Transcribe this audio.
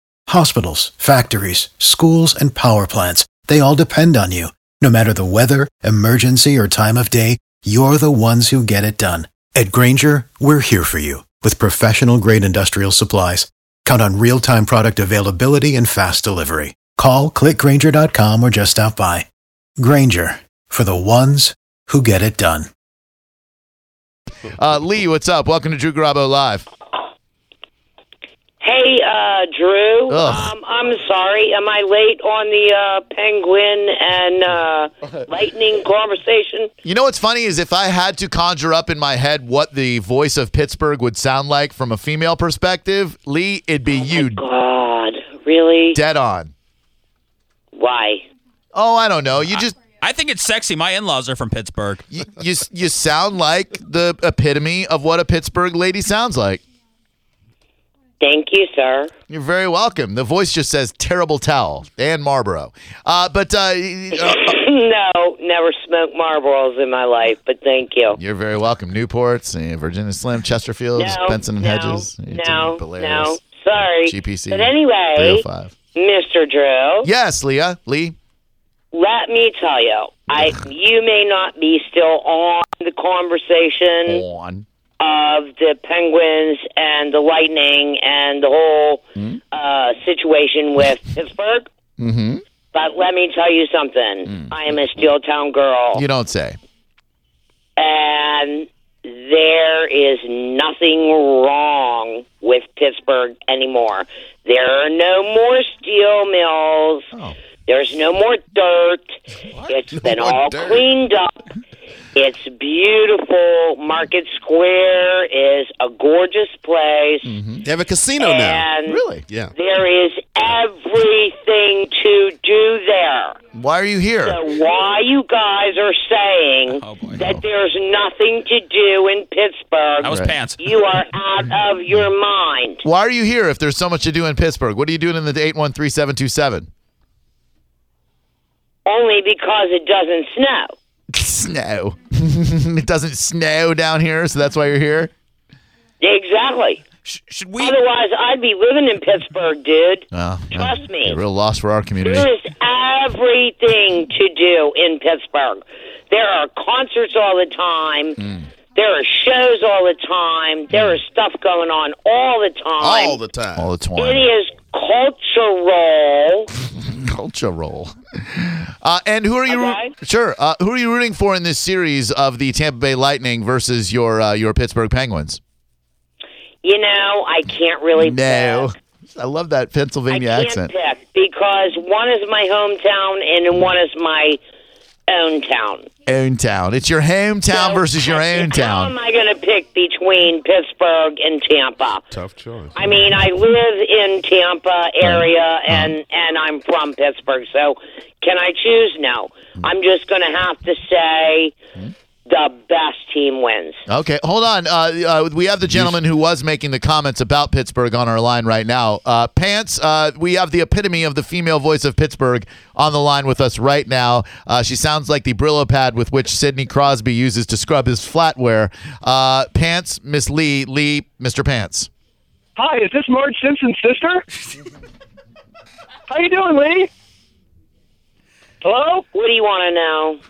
Hospitals, factories, schools, and power plants, they all depend on you. No matter the weather, emergency, or time of day, you're the ones who get it done. At Granger, we're here for you with professional grade industrial supplies. Count on real time product availability and fast delivery. Call clickgranger.com or just stop by. Granger for the ones who get it done. Uh, Lee, what's up? Welcome to Drew Garabo Live. Hey, uh, Drew. Ugh. Um, I'm sorry. Am I late on the uh, penguin and uh, lightning conversation? You know what's funny is if I had to conjure up in my head what the voice of Pittsburgh would sound like from a female perspective, Lee, it'd be you Oh God, really? dead on. Why? Oh, I don't know. You just I think it's sexy. My in-laws are from Pittsburgh. you, you you sound like the epitome of what a Pittsburgh lady sounds like. Thank you, sir. You're very welcome. The voice just says terrible towel and Marlboro. Uh, but uh, uh, no, never smoked Marlboros in my life, but thank you. you're very welcome. Newports, eh, Virginia Slim, Chesterfields, No, Benson and no, Hedges, eh, no, Belarus, no. Sorry. GPC. But anyway, 305. Mr. Drew, Yes, Leah. Lee. let me tell you, I you may not be still on the conversation. On. of the Penguins and the Lightning and the whole uh, situation with Pittsburgh. Mm-hmm. But let me tell you something. I am a Steel Town girl, You don't say. and there is nothing wrong with Pittsburgh anymore. There are no more steel mills. Oh. There's no more dirt. It's been more all dirt. cleaned up. It's beautiful. Market Square is a gorgeous place. Mm-hmm. They have a casino now. And Really? Yeah. there is everything to do there. Why are you here? So why you guys are saying Oh, boy. that there's nothing to do in Pittsburgh? I was Right. pants. you are out of your mind. Why are you here if there's so much to do in Pittsburgh? What are you doing in the 813727? Only because it doesn't snow. Snow. it doesn't snow down here, so that's why you're here. Exactly. Sh- should we? Otherwise, I'd be living in Pittsburgh, dude. Oh, yeah. Trust me. A real loss for our community. There is everything to do in Pittsburgh. There are concerts all the time. Mm. There are shows all the time. There is stuff going on all the time. All the time. All the it time. is cultural. Culture roll. Uh, and who are you? Okay. Sure. Uh, who are you rooting for in this series of the Tampa Bay Lightning versus your uh, your Pittsburgh Penguins? You know, I can't really No. pick. I love that I Pennsylvania can't accent. pick because one is my hometown and one is my own town. Own town. It's your hometown So, versus your own How am town. I going to pick between Pittsburgh and Tampa? Tough choice. I mean, I live in Tampa area Uh-huh. and and I'm from Pittsburgh. So, can I choose? No. Hmm. I'm just going to have to say the best team wins. Okay, hold on. Uh, uh, we have the gentleman who was making the comments about Pittsburgh on our line right now. Uh, Pants, uh, we have the epitome of the female voice of Pittsburgh on the line with us right now. Uh, she sounds like the Brillo pad with which Sidney Crosby uses to scrub his flatware. Uh, Pants, Miss Lee, Lee, Mr. Pants. Hi, is this Marge Simpson's sister? How you doing, Lee? Hello? What do you want to